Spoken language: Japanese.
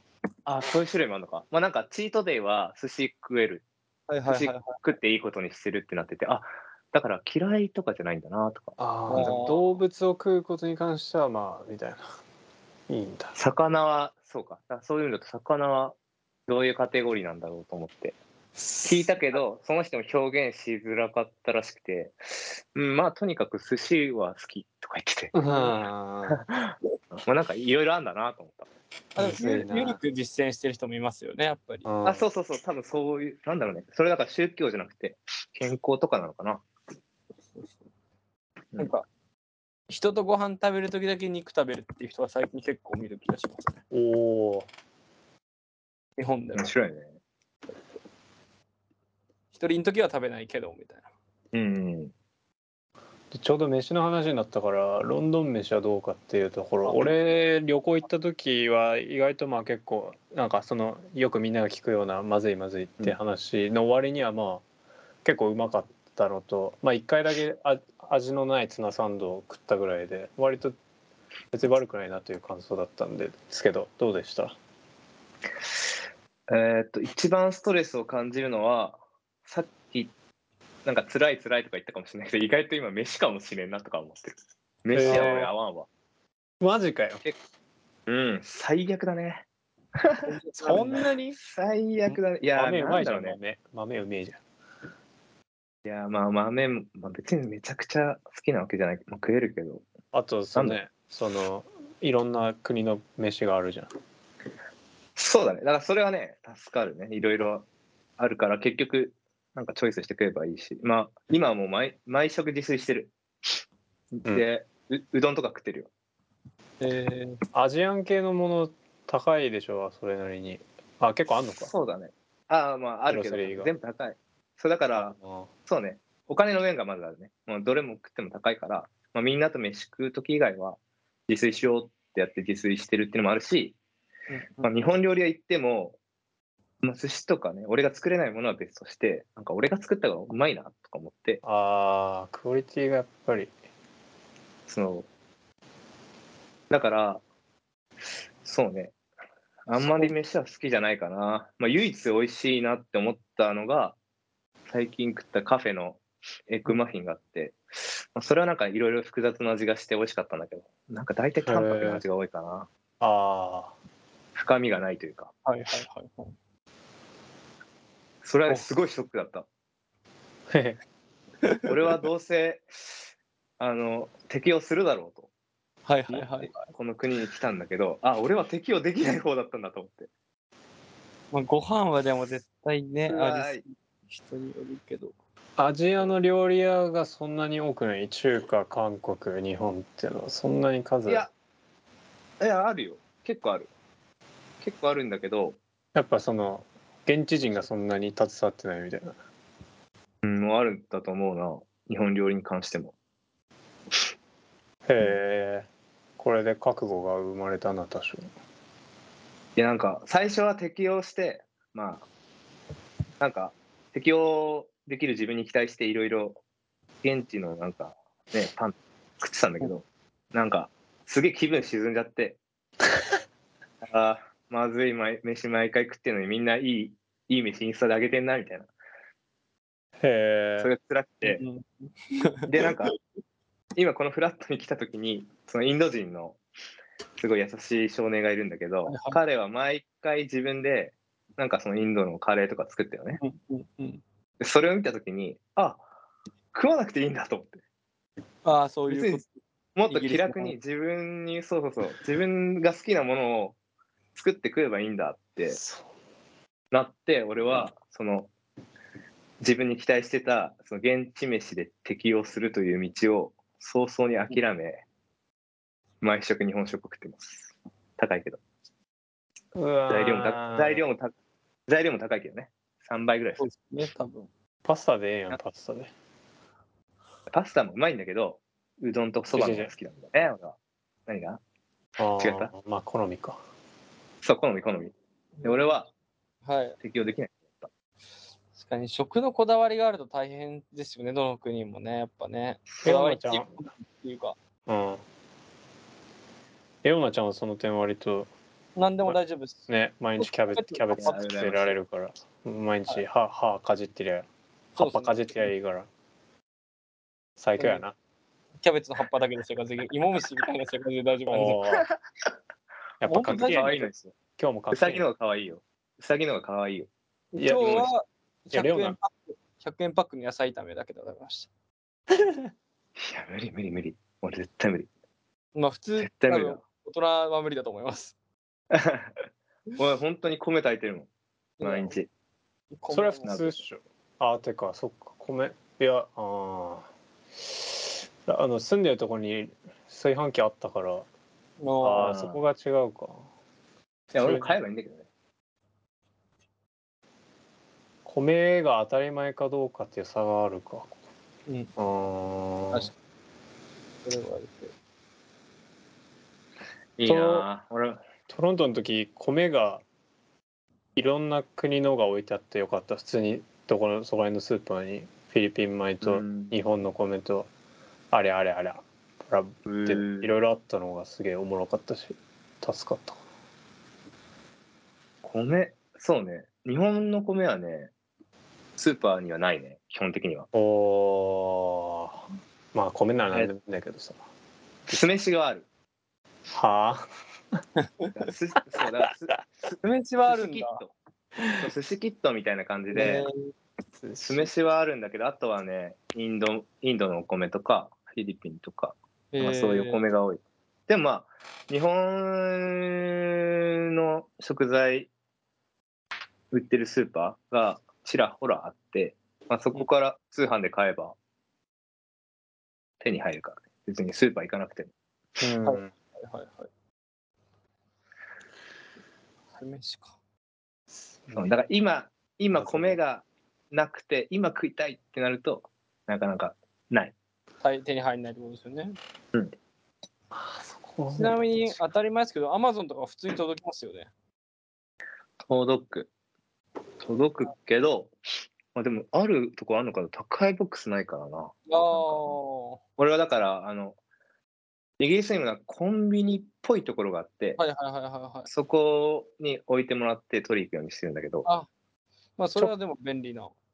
あそういう種類もあるのかまあなんかチートデイは寿司食えるはい寿はい司はいはい。食っていいことにしてるってなっててあだから嫌いとかじゃないんだなとかあああー動物を食うことに関してはまあみたいないいんだ魚はそうかだそういうのだと魚はどういうカテゴリーなんだろうと思って聞いたけどその人も表現しづらかったらしくて、うん、まあとにかく寿司は好きとか言ってて、うんあまあ、なんかいろいろあんだなと思っあでもむずゆいなるゆるく実践してる人もいますよね、やっぱり。た、あそうそうそう多分そういうなんだろうねそれだから宗教じゃなくて健康とかなのかななんか、人とご飯食べるときだけ肉食べるっていう人は最近結構見る気がしますね。おお日本でも面。白いね一人の時は食べないけど、みたいな。うんーちょうど飯の話になったからロンドン飯はどうかっていうところ俺旅行行った時は意外とまあ結構なんかそのよくみんなが聞くようなまずいまずいって話の割にはまあ結構うまかったのとまあ1回だけあ味のないツナサンドを食ったぐらいで割と別に悪くないなという感想だったんですけどどうでしたえーっと一番ストレスを感じるのはさっきなんか辛い辛いとか言ったかもしれないけど意外と今飯かもしれんなとか思ってる飯は俺合わんわ、マジかようん最悪だねそんなに最悪だねいや豆うまなんいじだゃろんうね豆豆うめえじゃんいやまあ豆も、まあ、別にめちゃくちゃ好きなわけじゃない、まあ、食えるけどあとそのなねそのいろんな国の飯があるじゃんそうだねだからそれはね助かるねいろいろあるから結局なんかチョイスして食えばいいしまあ今はもう毎毎食自炊してるで、ううどんとか食ってるよえアジアン系のもの高いでしょそれなりにあ結構あんのかそうだね。ああ、まあ、あるけグど、ロセリーが全部高い。そうだから、あそうね、お金の面がまずあるね。もうどれも食っても高いから、まあ、みんなと飯食うとき以外は、自炊しようってやって自炊してるっていうのもあるし、まあ、日本料理屋行っても、まあ、寿司とかね、俺が作れないものは別として、なんか俺が作った方がうまいなとか思って、あークオリティがやっぱりその、だから、そうね、あんまり飯は好きじゃないかな。まあ、唯一美味しいなって思ったのが、最近食ったカフェのエッグマフィンがあって、まあ、それはなんかいろいろ複雑な味がして美味しかったんだけど、なんか大体淡白な味が多いかな。あ深みがないというか、はいはいはいはい。それはねすごいショックだった。あへへ俺はどうせ、あの、適用するだろうと。はいはいはい。この国に来たんだけど、あ、俺は適用できない方だったんだと思って。まあ、ご飯はでも絶対ね、辛いあり人によるけど。 アジアの料理屋がそんなに多くない中華韓国日本っていうのはそんなに数いや、いや、あるよ。結構ある。結構あるんだけど、やっぱその現地人がそんなに携わってないみたいなうん、もうあるんだと思うな。日本料理に関しても。へえこれで覚悟が生まれたな多少いや、なんか、最初は適応して、まあ、なんか、適応できる自分に期待して、いろいろ、現地のなんか、ね、パン食ってたんだけど、なんか、すげえ気分沈んじゃって、 あーまずい毎飯毎回食ってるのに、みんないい、いい飯インスタであげてんな、みたいな。へそえれが辛くて、でなんか今このフラットに来た時にそのインド人のすごい優しい少年がいるんだけど、はいはい彼は毎回自分でなんかそのインドのカレーとか作ってよねうんうんうんでそれを見た時にあ食わなくていいんだと思ってああ、そういうこと。もっと気楽に自分にそうそうそう自分が好きなものを作って食えばいいんだってなって俺はその自分に期待してたその現地飯で適応するという道を早々に諦め毎食日本食食ってます高いけど材料もた材料もた材料も高いけどね3倍ぐらいすそうるですね、多分。パスタでええやんパスタでパスタもうまいんだけどうどんとそばの方が好きなんだよね俺は何がああ違ったまあ好みかそう好み好みで俺ははい。適応できない確かに食のこだわりがあると大変ですよね、どの国もね、やっぱね。えこだわりまっちてゃんいうか、うんえおなちゃんはその点割と何でも大丈夫です。ね毎日キャベツキャベツ作ってられるから毎日歯歯かじってりゃ葉そうっですぱねかじってりゃいいから最強やなキャベツの葉っぱだけで生活できる。芋虫みたいな生活で大丈夫なんでおーやっぱかっけえ可な愛い今のですよ日もかっうけさえぎなの方が可愛いようさぎの方が可愛いよいや今日はやレオ100ナ円パック、100円パックの野菜炒めだけで食べました。いや無理無理無理俺絶対無理まあ普通絶、対無理多だ分大人は無理だと思います。俺本当に米炊いてるもん毎日それは普な通っしょあーてかそっか米いやあーあの住んでるとこに炊飯器あったからのああーそこが違うかいや俺も買えばいいんだけどね米が当たり前かどうかっていう差があるかうんあー確かそれは言っていそいうなぁ俺トロントの時米がいろんな国のが置いてあってよかった普通にどこのそこら辺のスーパーにフィリピン米とうん日本の米とあれあれあれブラブってうんいろいろあったのがすげえおもろかったし助かった米そうね日本の米はねスーパーにはないね基本的にはおーまあ米なら何でもいいんだけどさ酢飯がある はだからすそうだからす酢飯はある寿司んキだッ。トそう寿司キットみたいな感じでえあ酢飯はあるんだけどあとはねインドインドのお米とかフィリピンとかーまあ、そういうお米が多い。でもまあ日本の食材売ってるスーパーがちらほらあって、まあ、そこから通販で買えば手に入るからね別にスーパー行かなくてもうんはいはいはい。酢飯か。そうだから今今米がなくて今食いたいってなるとなかなかないはい手に入んないってことですよね。あそこはちなみに当たり前ですけど、アマゾンとか普通に届きますよね。届く届くけど、まあ、でもあるとこあるのかな宅配ボックスないからなああ。俺はだからあのイギリスにもなんかコンビニっぽいところがあって、はいはいはいはいはい。そこに置いてもらって取り行くようにしてるんだけどあまあそれはでも便利な。